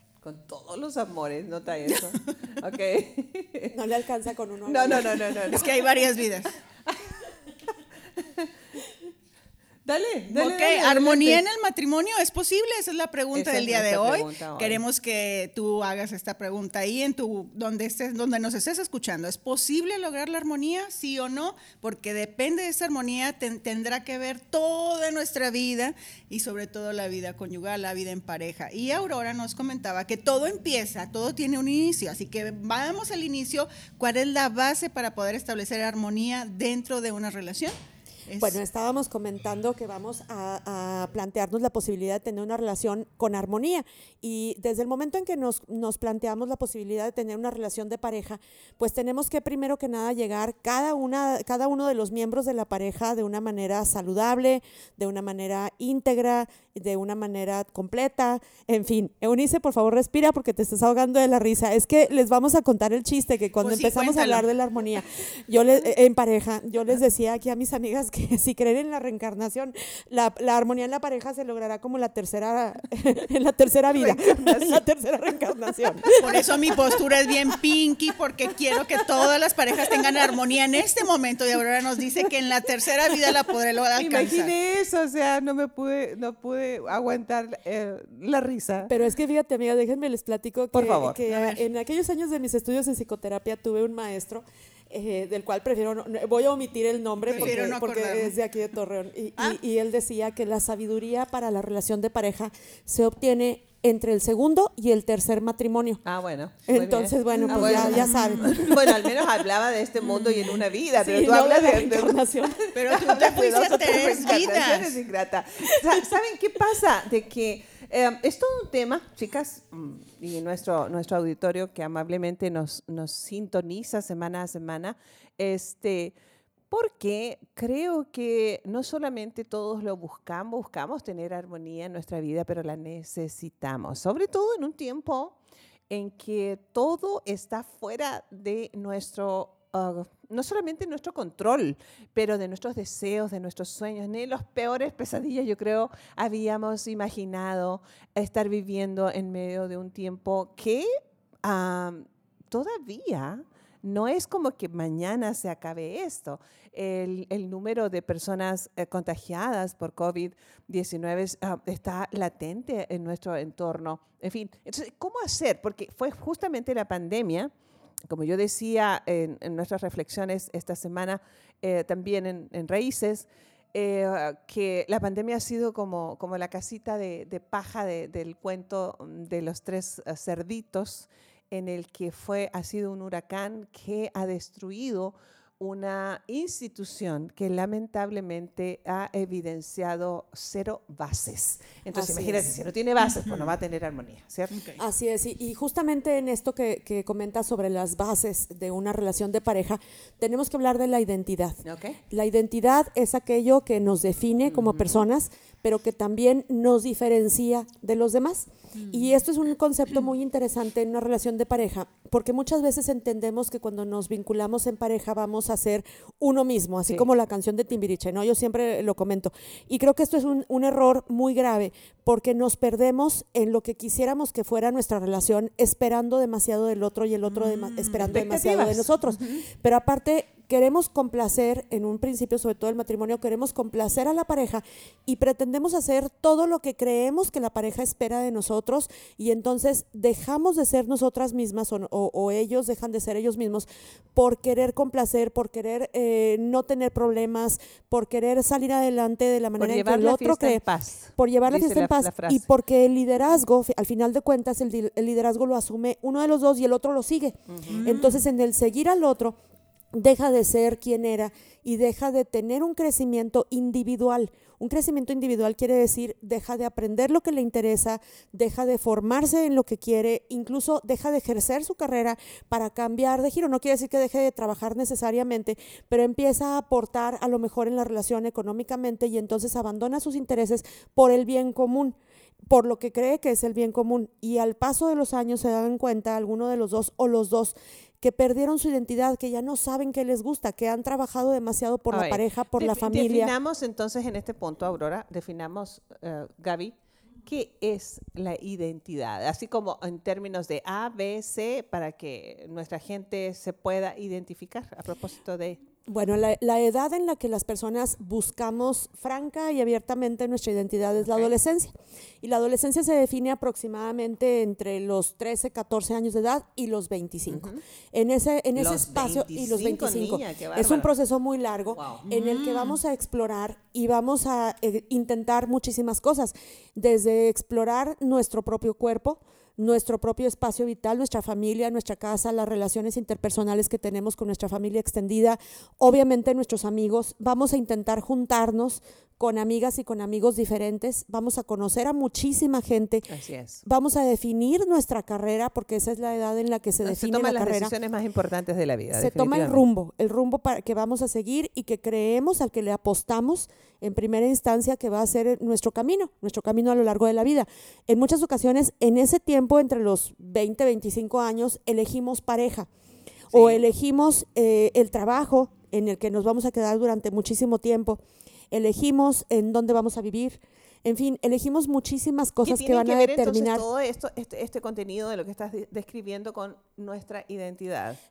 Con todos los amores, nota eso. ok. No le alcanza con uno. No, no, no, no, no. Es que hay varias vidas. Dale, dale. Ok, armonía en el matrimonio, ¿es posible? Esa es la pregunta del día de hoy. Queremos que tú hagas esta pregunta ahí en tu, donde estés, donde nos estés escuchando. ¿Es posible lograr la armonía? Sí o no, porque depende de esa armonía, tendrá que ver toda nuestra vida y sobre todo la vida conyugal, la vida en pareja. Y Aurora nos comentaba que todo empieza, todo tiene un inicio, así que vamos al inicio. ¿Cuál es la base para poder establecer armonía dentro de una relación? Bueno, estábamos comentando que vamos a, plantearnos la posibilidad de tener una relación con armonía y desde el momento en que nos, nos, planteamos la posibilidad de tener una relación de pareja, pues tenemos que primero que nada llegar cada, una, cada uno de los miembros de la pareja de una manera saludable, de una manera íntegra, de una manera completa, en fin. Eunice, por favor, respira porque te estás ahogando de la risa. Es que les vamos a contar el chiste que cuando pues empezamos a hablar de la armonía, yo les, en pareja, yo les decía aquí a mis amigas que si creen en la reencarnación, la, armonía en la pareja se logrará como la tercera, en la tercera vida, en la tercera reencarnación. Por eso mi postura es bien pinky, porque quiero que todas las parejas tengan armonía en este momento. Y Aurora nos dice que en la tercera vida la podré lograr. Imaginé eso, o sea, no me pude, no pude aguantar eh, la risa. Pero es que fíjate, amiga, déjenme les platico que, Por favor. que en aquellos años de mis estudios en psicoterapia tuve un maestro eh, del cual prefiero, voy a omitir el nombre porque, porque, es de aquí de Torreón. Ah. Y, él decía que la sabiduría para la relación de pareja se obtiene entre el segundo y el tercer matrimonio. Ah, bueno. Entonces, bueno, ah, pues Ya, ya, saben. Bueno, al menos hablaba de este mundo y en una vida, pero tú hablas de, reencarnación. Pero tú te fuiste tres vidas. ¿Saben qué pasa? De que eh, es todo un tema, chicas, mm, y nuestro, nuestro auditorio que amablemente nos, nos sintoniza semana a semana, este, porque creo que no solamente todos lo buscamos, buscamos tener armonía en nuestra vida, pero la necesitamos, sobre todo en un tiempo en que todo está fuera de nuestro Ah, no solamente nuestro control, pero de nuestros deseos, de nuestros sueños, ni los peores pesadillas, yo creo, habíamos imaginado estar viviendo en medio de un tiempo que todavía no es como que mañana se acabe esto. El, número de personas eh, contagiadas por COVID-19 ah, está latente en nuestro entorno. En fin, entonces, ¿cómo hacer? Porque fue justamente la pandemia como yo decía en, nuestras reflexiones esta semana, eh, también en, Raíces, eh, que la pandemia ha sido como, como la casita de, paja del cuento de los tres cerditos, en el que fue, ha sido un huracán que ha destruido una institución que lamentablemente ha evidenciado cero bases. Entonces, imagínate, si no tiene bases, pues no va a tener armonía, ¿cierto? Así es, y, justamente en esto que, que comentas sobre las bases de una relación de pareja, tenemos que hablar de la identidad. La identidad es aquello que nos define como personas, pero que también nos diferencia de los demás. Y esto es un concepto muy interesante en una relación de pareja, porque muchas veces entendemos que cuando nos vinculamos en pareja vamos a ser uno mismo, así como la canción de Timbiriche, ¿no? Yo siempre lo comento. Y creo que esto es un, error muy grave, porque nos perdemos en lo que quisiéramos que fuera nuestra relación, esperando demasiado del otro y el otro esperando demasiado de nosotros. Pero aparte queremos complacer, en un principio, sobre todo el matrimonio, queremos complacer a la pareja y pretendemos hacer todo lo que creemos que la pareja espera de nosotros y entonces dejamos de ser nosotras mismas o, ellos dejan de ser ellos mismos por querer complacer, por querer eh, no tener problemas, por querer salir adelante de la manera en que el otro cree. Paz, por llevar la fiesta en paz y porque el liderazgo, al final de cuentas, el, liderazgo lo asume uno de los dos y el otro lo sigue. Entonces, en el seguir al otro, deja de ser quien era y deja de tener un crecimiento individual. Un crecimiento individual quiere decir deja de aprender lo que le interesa, deja de formarse en lo que quiere, incluso deja de ejercer su carrera para cambiar de giro. No quiere decir que deje de trabajar necesariamente, pero empieza a aportar a lo mejor en la relación económicamente y entonces abandona sus intereses por el bien común por lo que cree que es el bien común y al paso de los años se dan cuenta alguno de los dos o los dos que perdieron su identidad, que ya no saben qué les gusta, que han trabajado demasiado por la pareja, por la familia. Definamos entonces en este punto, Aurora, definamos, uh, Gaby, ¿qué es la identidad? Así como en términos de A, B, C, para que nuestra gente se pueda identificar a propósito de... Bueno, la, edad en la que las personas buscamos franca y abiertamente nuestra identidad es la adolescencia. Y la adolescencia se define aproximadamente entre los 13, 14 años de edad y los 25. En ese, en ese espacio y los 25. es un proceso muy largo en el que mm. vamos a explorar y vamos a eh, intentar muchísimas cosas, desde explorar nuestro propio cuerpo, nuestro propio espacio vital, nuestra familia, nuestra casa, las relaciones interpersonales que tenemos con nuestra familia extendida, obviamente nuestros amigos. Vamos a intentar juntarnos con amigas y con amigos diferentes, vamos a conocer a muchísima gente. Así es. Vamos a definir nuestra carrera, porque esa es la edad en la que se define se la las decisiones más importantes de la vida. Se toma el rumbo, el rumbo para que vamos a seguir y que creemos, al que le apostamos en primera instancia, que va a ser nuestro camino, nuestro camino a lo largo de la vida. En muchas ocasiones, en ese tiempo, entre los 20, 25 años, elegimos pareja o elegimos eh, el trabajo en el que nos vamos a quedar durante muchísimo tiempo elegimos en dónde vamos a vivir. En fin, elegimos muchísimas cosas que, van a determinar. todo esto, este, este, contenido de lo que estás describiendo con nuestra identidad.